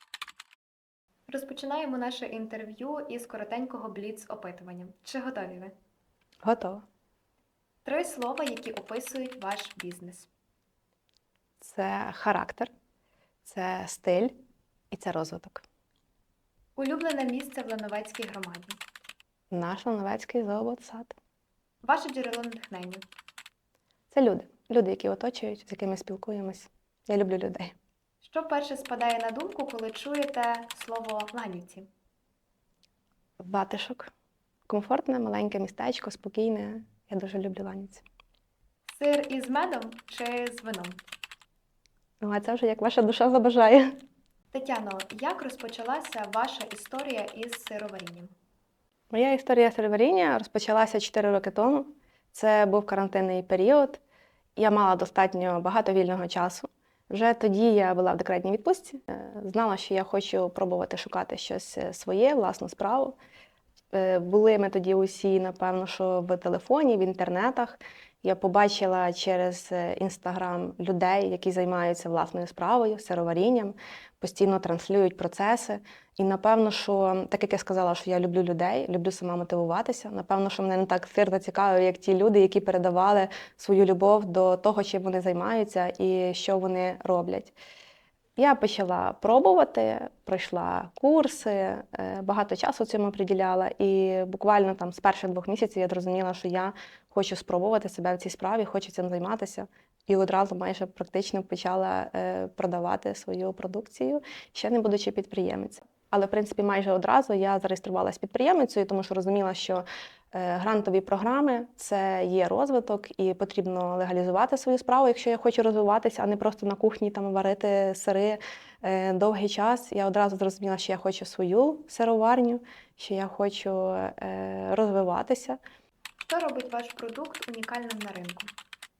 Розпочинаємо наше інтерв'ю із коротенького бліц-опитування. Чи готові ви? Готова. Три слова, які описують ваш бізнес. Це характер, це стиль і це розвиток. Улюблене місце в Лановецькій громаді. Наш Лановецький зооботсад. Ваше джерело натхнення. Це люди. Люди, які оточують, з якими спілкуємось. Я люблю людей. Що перше спадає на думку, коли чуєте слово ланівці? Батишок. Комфортне, маленьке містечко, спокійне. Я дуже люблю Ланівці. Сир із медом чи з вином? Ну, а це вже як ваша душа забажає. Тетяно, як розпочалася ваша історія із сироварінням? Моя історія серверіння розпочалася 4 роки тому. Це був карантинний період. Я мала достатньо багато вільного часу. Вже тоді я була в декретній відпустці. Е, Знала, що я хочу пробувати шукати щось е, своє, власну справу. Е, Були ми тоді усі, напевно, що в телефоні, в інтернетах. Я побачила через інстаграм людей, які займаються власною справою, сироварінням, постійно транслюють процеси. І напевно, що так як я сказала, що я люблю людей, люблю сама мотивуватися. Напевно, що мене не так сильно цікавив, як ті люди, які передавали свою любов до того, чим вони займаються і що вони роблять. Я почала пробувати, пройшла курси, е, багато часу цьому приділяла, і буквально там з перших двох місяців я зрозуміла, що я хочу спробувати себе в цій справі, хочу цим займатися. І одразу майже практично почала е, продавати свою продукцію, ще не будучи підприємицею. Але в принципі майже одразу я зареєструвалася підприємицею, тому що розуміла, що грантові програми це є розвиток, і потрібно легалізувати свою справу, якщо я хочу розвиватися, а не просто на кухні там варити сири е, довгий час. Я одразу зрозуміла, що я хочу свою сироварню, що я хочу е, розвиватися. Що робить ваш продукт унікальним на ринку?